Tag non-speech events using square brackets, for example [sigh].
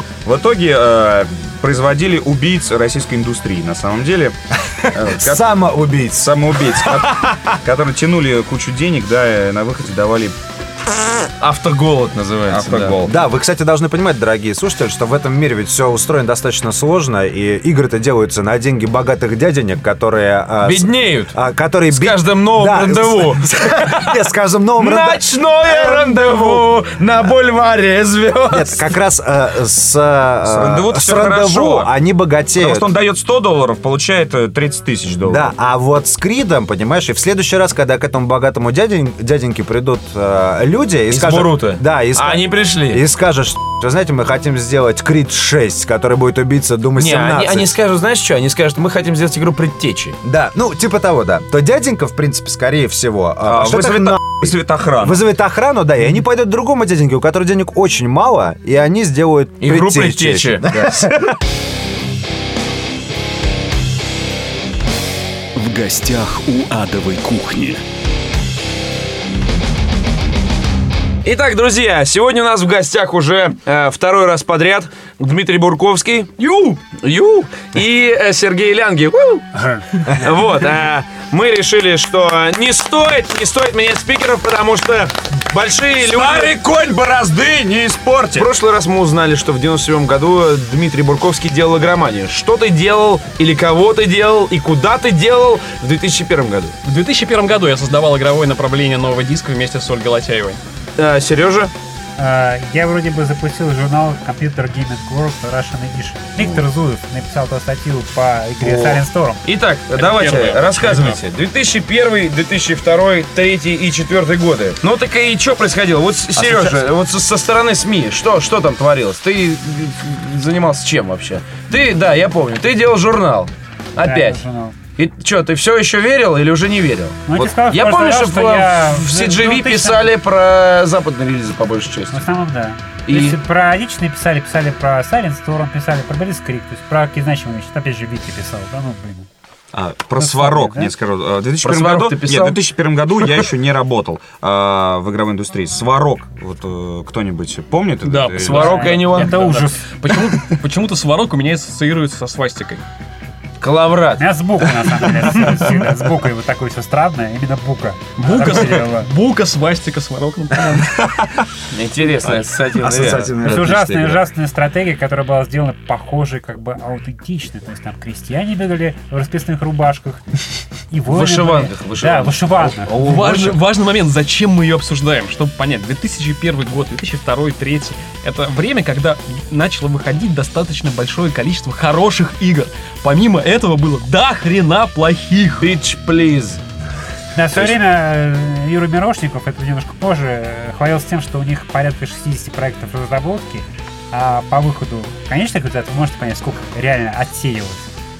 В итоге э, производили убийц российской индустрии, на самом деле. [laughs] Э, как- Самоубийц. Самоубийц, [laughs] ко- которые тянули кучу денег, да, и на выходе давали Автоголод называется. автогол. Да, вы, кстати, должны понимать, дорогие слушатели, что в этом мире ведь все устроено достаточно сложно, и игры-то делаются на деньги богатых дяденек, которые... да. а, с- Беднеют. а, которые С бе- каждым новым Да, рандеву. с- Нет, с каждым Ну, новым рандеву. Ночное Э, рандеву на бульваре звезд. Нет, как раз э, с, э, С рандеву-то с всё рандеву хорошо. они Потому богатеют. что он дает 100 долларов, получает э, 30 тысяч долларов. Да, а вот с Кридом, понимаешь, и в следующий раз, когда к этому богатому дядень- дяденьке придут э, люди и Из скажут... Боруто. А Да, и, ска- Они пришли. и скажут, что, вы знаете, мы хотим сделать Крид 6, который будет убийца Думы Не, 17. они, они скажут, знаешь что? Они скажут, мы хотим сделать игру предтечи. Да, ну, типа того, да. То дяденька, в принципе, скорее всего... э, А, что вызовет, так на- вызовет охрану. Вызовет охрану, да, и они пойдут к другому дяденьке, у которого денег очень мало, и они сделают Игру [laughs] предтечи. предтечи. В гостях у адовой кухни. Итак, друзья, сегодня у нас в гостях уже э, второй раз подряд Дмитрий Бурковский. Ю! Ю! И э, Сергей Лянги. Уу! Вот. э, мы решили, что не стоит, не стоит менять спикеров, потому что большие люди... Старый конь борозды не В испортит. прошлый раз мы узнали, что в 97 году Дмитрий Бурковский делал игроманию. Что ты делал, или кого ты делал, и куда ты делал в 2001 году? В 2001 году я создавал игровое направление нового диска вместе с Ольгой Латяевой. Э, Сережа? А, Я вроде бы запустил журнал Computer Gaming World Russian Edition. Виктор Зуев написал эту статью по игре О. Silent Storm. Итак, давайте, первое. рассказывайте. 2001, 2002, 3 и 4 годы. Ну так и что происходило? Вот, А Сережа, вот со, со стороны СМИ, что, что там творилось? Ты э, занимался чем вообще? Ты, да, я помню, ты делал журнал. Опять. Реально журнал. И что, ты все еще верил или уже не верил? Ну, я тебе Вот сказал в я прошлый помню, раз, что, что в- я в в CGV 2000 писали про западные релизы по большей части. В основном, да. И- То есть про личные писали, писали про Silent Storm, писали про Борис Крик, то есть про Кизначевый мечт. Опять же, Вики писал, да, ну, блин. А, про сварок, да? нет, скажу. В 2001 сварок году, ты нет, писал? в 2001 году я еще не работал а, в игровой индустрии. Сварок, вот э, кто-нибудь помнит? Да, это? Сварок Э, и Anyone. Это Да, ужас. да. Почему- Почему-то сварок у меня ассоциируется со свастикой. Коловрат. У меня с буквы, на самом деле, ассоциируется всегда. С буквой вот такое все странное, именно бука. Бука, Так делала. бука свастика, сварок. ну, понятно. Интересно, ассоциативный ряд. Ассоциативный То есть ряд. ужасная, ужасная стратегия, которая была сделана похожей, как бы аутентично. То есть там крестьяне бегали в расписных рубашках. И воины были- вышиванках, вышиванках. Да, в вышиванках. Важный, важный момент, зачем мы ее обсуждаем, чтобы понять. 2001 год, 2002, 2003 — это время, когда начало выходить достаточно большое количество хороших игр. Помимо этого было до хрена плохих. Bitch, please. Да, все время э, Юра Мирошников, это немножко позже, э, хвалился тем, что у них порядка 60 проектов разработки, а по выходу конечных результатов вы можете понять, сколько реально отсеивалось.